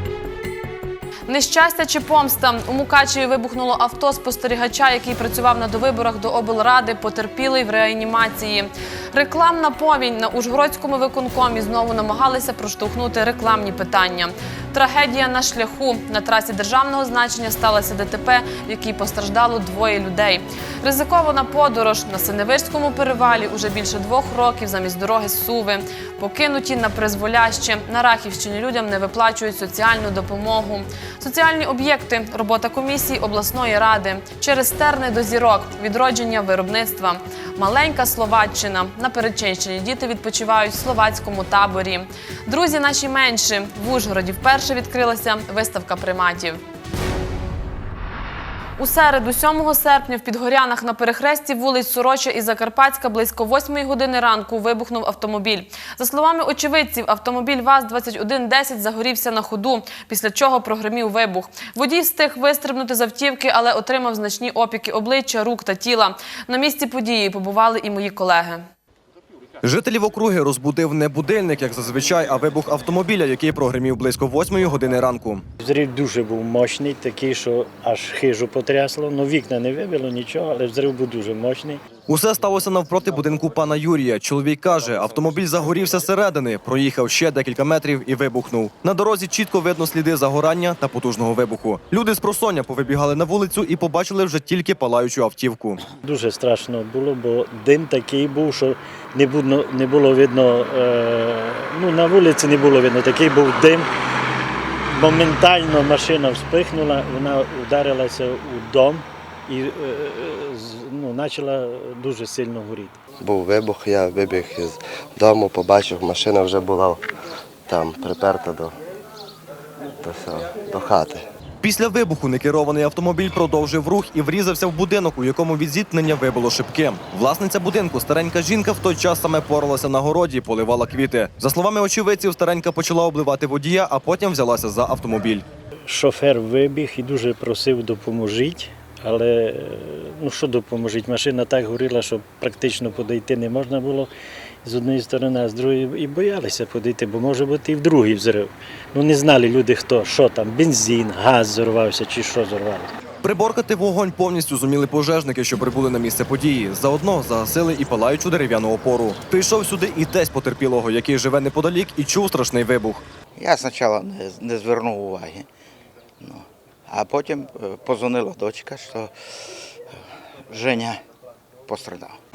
Нещастя чи помста у Мукачеві вибухнуло авто спостерігача, який працював на довиборах до облради, потерпілий в реанімації. Рекламна повінь на Ужгородському виконкомі знову намагалися проштовхнути рекламні питання. Трагедія на шляху на трасі державного значення сталося ДТП, в якій постраждало двоє людей. Ризикована подорож на Синевирському перевалі уже більше двох років замість дороги Суви. Покинуті на призволяще. На Рахівщині людям не виплачують соціальну допомогу. Соціальні об'єкти, робота комісії обласної ради, через терни до зірок, відродження виробництва. Маленька Словаччина. На Перечинщині діти відпочивають в словацькому таборі. Друзі наші менші. В Ужгороді вперше відкрилася виставка приматів. У середу, 7 серпня, в Підгорянах на перехресті вулиць Сороча і Закарпатська близько 8 години ранку вибухнув автомобіль. За словами очевидців, автомобіль ВАЗ-2110 загорівся на ходу, після чого прогремів вибух. Водій встиг вистрибнути з автівки, але отримав значні опіки обличчя, рук та тіла. На місці події побували і мої колеги. Жителів округи розбудив не будильник, як зазвичай, а вибух автомобіля, який прогримів близько 8 години ранку. Взрив дуже був мощний, такий, що аж хижу потрясло. Ну, вікна не вибило нічого, але взрив був дуже мощний. Усе сталося навпроти будинку пана Юрія. Чоловік каже, автомобіль загорівся зсередини, проїхав ще декілька метрів і вибухнув. На дорозі чітко видно сліди загорання та потужного вибуху. Люди з просоння повибігали на вулицю і побачили вже тільки палаючу автівку. Дуже страшно було, бо дим такий був, що не було, не було видно, е, ну, на вулиці не було видно, такий був дим. Моментально машина вспихнула, вона ударилася у дом і е, ну, почала дуже сильно горіти. Був вибух, я вибіг із дому, побачив, машина вже була там приперта до, до, до хати. Після вибуху некерований автомобіль продовжив рух і врізався в будинок, у якому від зіткнення вибило шибки. Власниця будинку, старенька жінка, в той час саме поралася на городі, поливала квіти. За словами очевидців, старенька почала обливати водія, а потім взялася за автомобіль. Шофер вибіг і дуже просив допоможіть. Але е, ну що допоможіть? Машина так горіла, що практично подійти не можна було з однієї сторони, а з другої і боялися подійти, бо може бути і в другий взрив. Ну не знали люди, хто, що там, бензин, газ зорвався чи що зорвалося. Приборкати вогонь повністю зуміли пожежники, що прибули на місце події. Заодно загасили і палаючу дерев'яну опору. Прийшов сюди і тесть потерпілого, який живе неподалік, і чув страшний вибух. Я спочатку не, не звернув уваги. А потім позвонила дочка, що Женя пострадав.